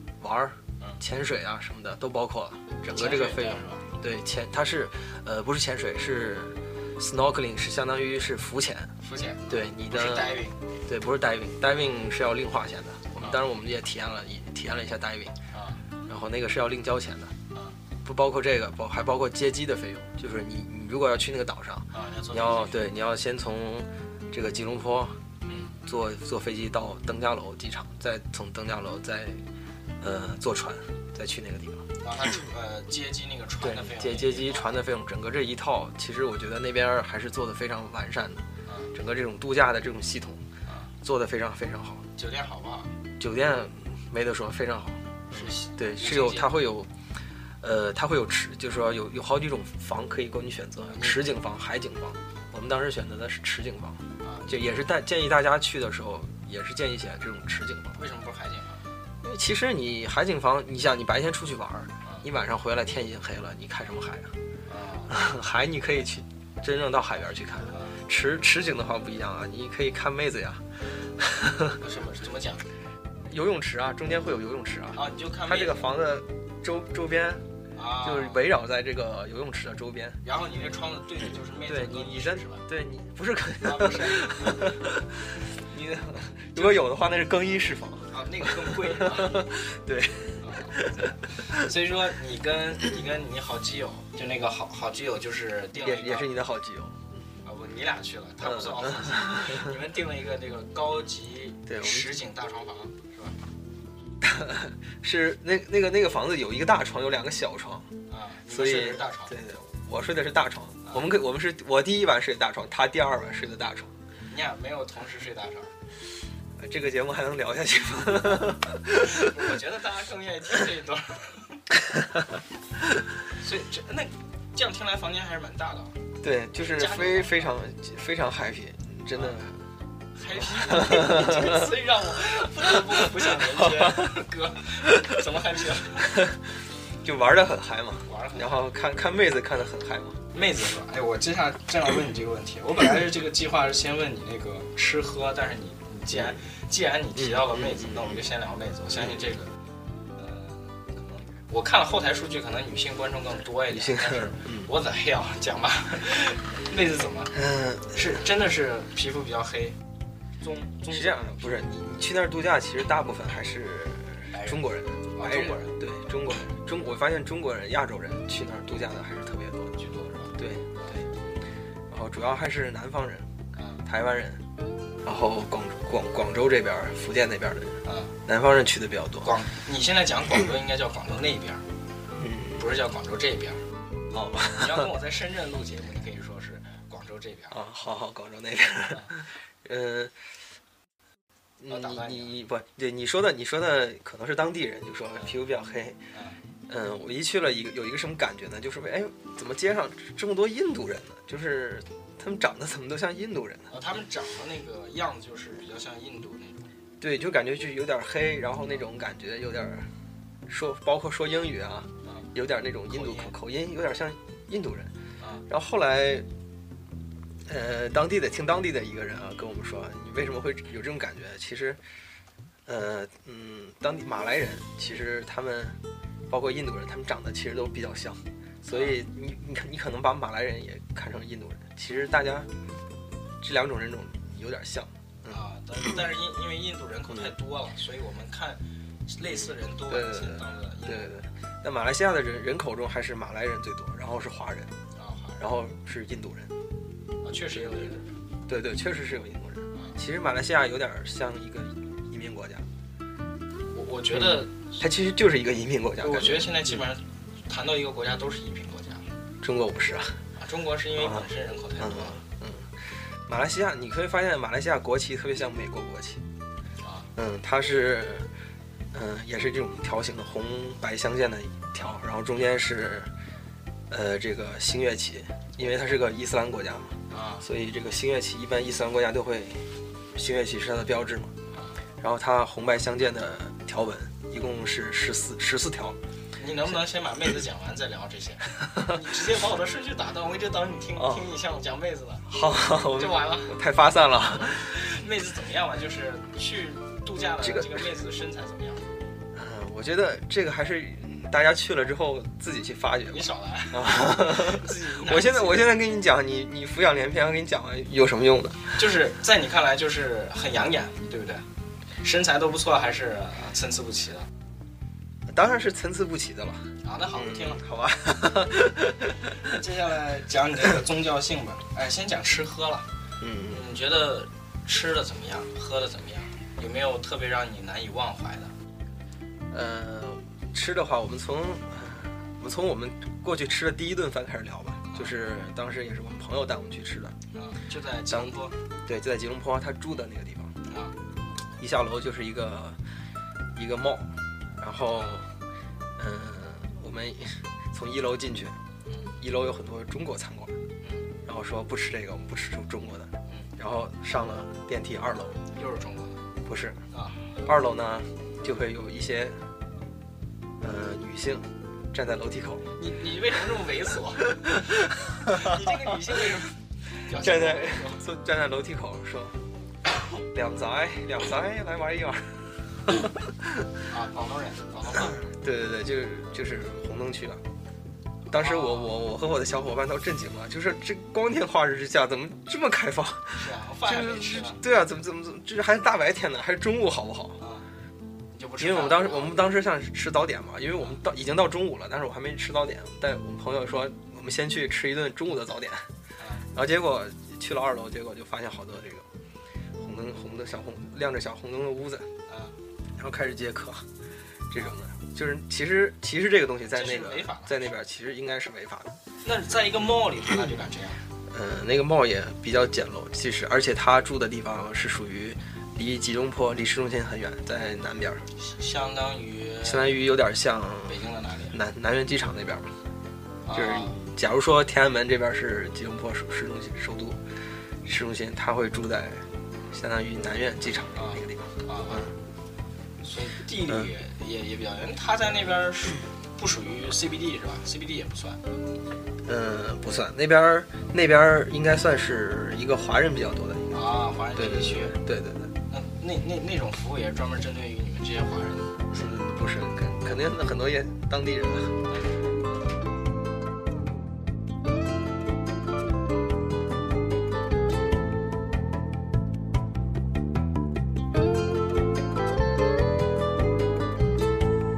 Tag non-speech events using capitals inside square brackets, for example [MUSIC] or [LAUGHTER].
玩儿嗯、潜水啊什么的都包括了，整个这个费用是，吧？对，潜它是，呃，不是潜水是 snorkeling，是相当于是浮潜，浮潜对你不的是 diving 对，不是 diving，diving 是要另花钱的。我们啊当然我们也体验了，一体验了一下 diving，啊然后那个是要另交钱的，啊不包括这个，包还包括接机的费用。就是你你如果要去那个岛上，啊！要坐你要飞机对你要先从这个吉隆坡嗯坐坐飞机到登嘉楼机场，再从登嘉楼再呃坐船再去那个地方。光它呃接机那个船对的费，用，接接机船的费用，整个这一套，其实我觉得那边儿还是做的非常完善的，嗯整个这种度假的这种系统啊，做的非常非常好，酒店好不好？酒店没得说，非常好。是对，是是有这些它会有，呃，它会有池，就是说有有好几种房可以供你选择，池景房、海景房。我们当时选择的是池景房，啊，就也是大建议大家去的时候，也是建议选这种池景房，为什么不是海景啊房？因为其实你海景房，你想你白天出去玩儿嗯，你晚上回来天已经黑了，你看什么海啊？ [LAUGHS] 啊，海你可以去真正到海边去看，啊池池景的话不一样啊，你可以看妹子呀，为什么？怎么讲？游泳池啊，中间会有游泳池啊，啊，你就看它这个妹房子周周边子啊，就是围绕在这个游泳池的周边。然后你这窗子对的就是妹子对更你衣你室真是吧？对你嗯 [LAUGHS] 不是更啊，不是，你的，如果有的话，那是更衣室房。啊，那个更贵是吧 [LAUGHS] 对啊 [LAUGHS] 所以说你跟你跟你好基友，就那个好好基友，就是定了也一个也是你的好基友。啊，不，你俩去了，他不算好基友，你们定了一个这个高级对我们实景大床房是吧？是那那个那个房子有一个大床，有两个小床，啊，你们所以睡的是大床对，对，我睡的是大床。啊我们可我们是我第一晚睡的大床，他第二晚睡的大床。你俩没有同时睡大床。呃这个节目还能聊下去吗？ [LAUGHS] 我觉得大家更愿意听这一段。 [LAUGHS] 所以这那这样听来，房间还是蛮大的、哦。对，就是家里非非常非常 happy，真啊的。 happy，这个词让我不得不浮想联翩。哥，怎么 happy 了？就玩的很嗨嘛，玩儿很然后看看妹子看的很嗨嘛。妹子说：“哎，我接下来正要问你这个问题。我本来是这个计划是先问你那个吃喝，但是你你既然既然你提到了妹子，那我们就先聊妹子。我相信这个，呃，可能我看了后台数据，可能女性观众更多一女点性。但啊是呃我怎么样讲吧？ [LAUGHS] 妹子怎么 [LAUGHS] 嗯，是真的是皮肤比较黑，棕棕是这样的，不是你你去那儿度假，其实大部分还是白人中国人、啊白中人、国人对中国人、中我发现中国人、亚洲人去那儿度假的还是特别多的，居多是吧？对对，然后主要还是南方人、啊台湾人，然后广广广州这边儿、福建那边儿的人，啊，南方人去的比较多。广你现在讲广州应该叫广州那边儿，嗯，不是叫广州这边儿。 [LAUGHS] 哦你要跟我在深圳录节目，你可以说是广州这边儿。啊，好好，广州那 [LAUGHS] 边儿，嗯。你我打断嗯你你你不对，你说的你说的可能是当地人，就说嗯皮肤比较黑，嗯嗯，我一去了一个有一个什么感觉呢？就是哎，怎么街上这么多印度人呢？就是他们长得怎么都像印度人呢？呃，他们长得那个样子就是比较像印度那种，对，就感觉就有点黑，然后那种感觉有点儿说，包括说英语啊，嗯有点那种印度口口音口音，有点像印度人啊。然后后来，呃，当地的听当地的一个人啊跟我们说，你为什么会有这种感觉？其实，呃，嗯，当地马来人其实他们，包括印度人，他们长得其实都比较像，所以啊你你看你可能把马来人也看成印度人，其实大家这两种人种有点像。啊，但但是因因为印度人口太多了，所以我们看类似人多对一些当的印对对度对。那马来西亚的人人口中还是马来人最多，然后是华人，啊，好然后是印度人。像啊，确实有印度人对对，确实是有印度人。啊。其实马来西亚有点像一个移民国家，我我觉得，它其实就是一嗯个移民国家。我感觉得现在基本上谈到一个国家都是移民国家中国不是啊。啊，中国是因为啊本身人口太嗯多了嗯，马来西亚你可以发现马来西亚国旗特别像美国国旗。啊嗯，它是，嗯、也是这种条形的红白相间的一条，然后中间是，呃，这个星月旗，因为它是个伊斯兰国家嘛。啊所以这个星月旗一般伊斯兰国家都会，星月旗是它的标志嘛。然后它红白相间的条纹一共是十四十四条。你能不能先把妹子讲完再聊 [LAUGHS] 这些？你直接把我的顺序打断，我一直等你听哦听你像我讲妹子的，好，我就们完了。太发散了。妹子怎么样吧？就是去度假的这这个个妹子的身材怎么样？嗯，我觉得这个还是嗯大家去了之后自己去发掘吧你。少来， [LAUGHS] 自己拿哦我现在我现在跟你讲，你你浮想联翩，我跟你讲完有什么用呢？就是在你看来就是很养眼，对不对？身材都不错，还是呃参差不齐的当然是参差不齐的了。啊？那好，不听了。嗯好吧。嗯接下来讲你这个宗教性吧。哎，先讲吃喝了。嗯，你觉得吃的怎么样？喝的怎么样？有没有特别让你难以忘怀的？呃，吃的话，我们从呃我们从我们过去吃的第一顿饭开始聊吧，就是当时也是我们朋友带我们去吃的，啊，就在吉隆坡对，就在吉隆坡他住的那个地方。啊，一下楼就是一个一个 mall，然后嗯、我们从一楼进去，一楼有很多中国餐馆，嗯然后说不吃这个，我们不吃中国的，嗯然后上了电梯二楼，又是中国的不是啊，二楼呢就会有一些呃女性站在楼梯口，你你为什么这么猥 [LAUGHS] 琐？你这个女性为什么表现站在 [LAUGHS] 得猥琐坐站在楼梯口说。 [COUGHS] 两仔，两仔，来玩一玩。啊，广东人，广东话。对对对，就是就是红灯区啊。当时我我我和我的小伙伴都震惊了，就是这光天化日之下怎么这么开放？是啊，我饭还没就吃是呢对啊，怎么怎么怎么，这还是大白天呢，还是中午好不好？啊，你就不吃因饭为了我们当时我们当时想吃早点嘛，因为我们到已经到中午了，但是我还没吃早点。但我们朋友说我们先去吃一顿中午的早点，然后结果去了二楼，结果就发现好多这个红灯红的小红亮着小红灯的屋子，啊，然后开始接客，这种的，就是其实其实这个东西在这那是个违法的在那边其实应该是违法的。那在一个 mall 里头，那就敢这样嗯，那个帽也比较简陋，其实而且他住的地方是属于离吉隆坡离市中心很远，在南边儿，，相当于相当于有点像北京的哪里？南南苑机场那边儿吧。就是啊假如说天安门这边是吉隆坡首市中心首都市中心，他会住在相当于南苑机场那个地方。啊，所以地嗯理也也比较远。他在那边是不属于 CBD 是吧？CBD 也不算。嗯，不算，那边儿那边儿应该算是一个华人比较多的一个。啊，华人对地对区，对对对对，那那那那种服务也是专门针对于你们这些华人的。嗯，不是，肯肯定很多也当地人啊。